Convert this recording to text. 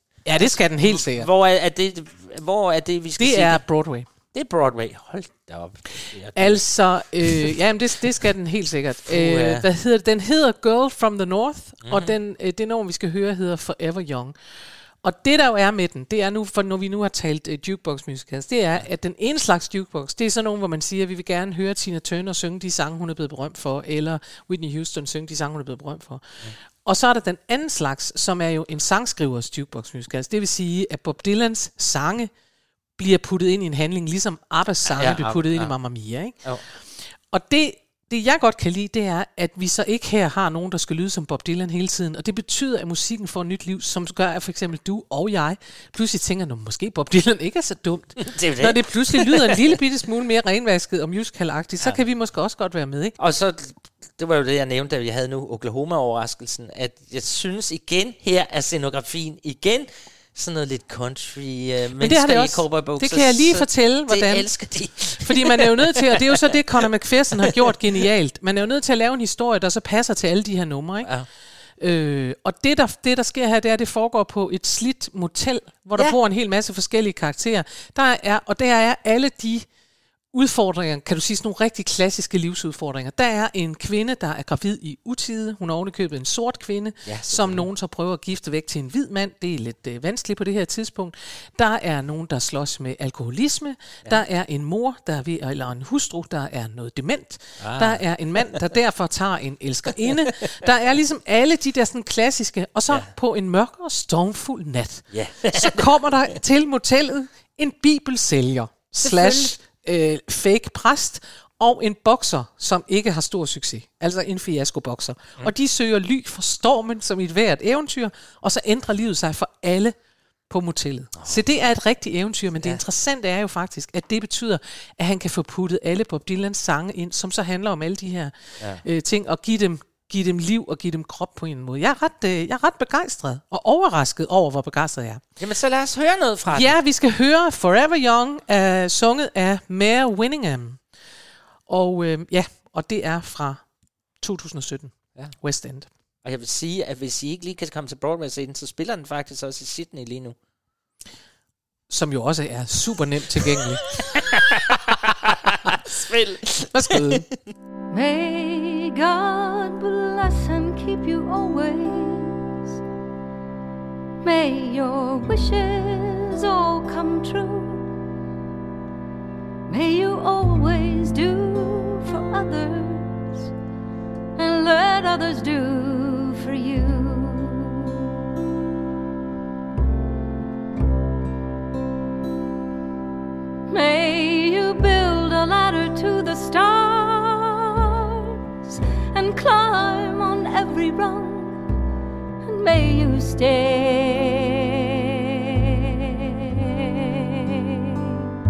Ja, det skal den helt sikkert. Hvor er, er det, hvor er det, vi skal Det er det? Broadway. Det er Broadway. Hold da op. Altså, øh, jamen det, det skal den helt sikkert. Puha. Øh, hvad hedder det? Den hedder Girl from the North. Mhm. og den, øh, det nummer, vi skal høre, hedder Forever Young. Og det, der jo er med den, det er nu, for når vi nu har talt uh, jukebox musicals, det er, at den ene slags jukebox, det er sådan nogen, hvor man siger, at vi vil gerne høre Tina Turner synge de sange, hun er blevet berømt for, eller Whitney Houston synge de sange, hun er blevet berømt for. Mm. Og så er der den anden slags, som er jo en sangskrivers jukebox musicals. Det vil sige, at Bob Dylans sange bliver puttet ind i en handling, ligesom Abbas sange Ja, ja, bliver puttet ja. ind i Mamma Mia. Ikke? Jo. Og det, det, jeg godt kan lide, det er, at vi så ikke her har nogen, der skal lyde som Bob Dylan hele tiden. Og det betyder, at musikken får et nyt liv, som gør, at for eksempel du og jeg pludselig tænker, at måske Bob Dylan ikke er så dumt. Det er det. Når det pludselig lyder en lille bitte smule mere renvasket og musicalagtigt, så Ja. kan vi måske også godt være med, ikke? Og så, det var jo det, jeg nævnte, da vi havde nu Oklahoma-overraskelsen, at jeg synes igen, her er scenografien igen sådan noget lidt country uh, Men det har det også. Det kan jeg lige fortælle, hvordan. Det elsker de. Fordi man er jo nødt til, og det er jo så det, Conor McPherson har gjort genialt. Man er jo nødt til at lave en historie, der så passer til alle de her numre, ikke? Ja. Øh, og det der, det, der sker her, det er, at det foregår på et slidt motel, hvor der Ja. bor en hel masse forskellige karakterer. Der er, og der er alle de udfordringer, kan du sige, sådan nogle rigtig klassiske livsudfordringer. Der er en kvinde, der er gravid i utide. Hun er ovenikøbet en sort kvinde, Ja, som nogen så prøver at gifte væk til en hvid mand. Det er lidt øh, vanskeligt på det her tidspunkt. Der er nogen, der slås med alkoholisme. Ja. Der er en mor, der er ved, eller en hustru, der er noget dement. Ah. Der er en mand, der derfor tager en elskerinde. Der er ligesom alle de der sådan klassiske. Og så ja. på en mørk og stormfuld nat, Ja. så kommer der til motellet en bibelsælger slash øh, fake præst og en bokser, som ikke har stor succes. Altså en fiasko-bokser. Mm. Og de søger ly for stormen som i et hvert eventyr, og så ændrer livet sig for alle på motellet. Oh. Så det er et rigtigt eventyr, men ja. det interessante er jo faktisk, at det betyder, at han kan få puttet alle Bob Dylans sange ind, som så handler om alle de her Ja. øh, ting, og give dem, give dem liv og give dem krop på en måde. Jeg er ret, øh, jeg er ret begejstret og overrasket over, hvor begejstret jeg er. Jamen, så lad os høre noget fra den. Ja, vi skal høre Forever Young, uh, sunget af Mare Winningham. Og øh, ja, og det er fra 2017, Ja. West End. Og jeg vil sige, at hvis I ikke lige kan komme til Broadway og se den, så spiller den faktisk også i Sydney lige nu. Som jo også er super nemt tilgængelig. Spil. Værsgo. May God bless and keep you always. May your wishes all come true. May you always do for others and let others do for you. May you build ladder to the stars and climb on every rung, and may you stay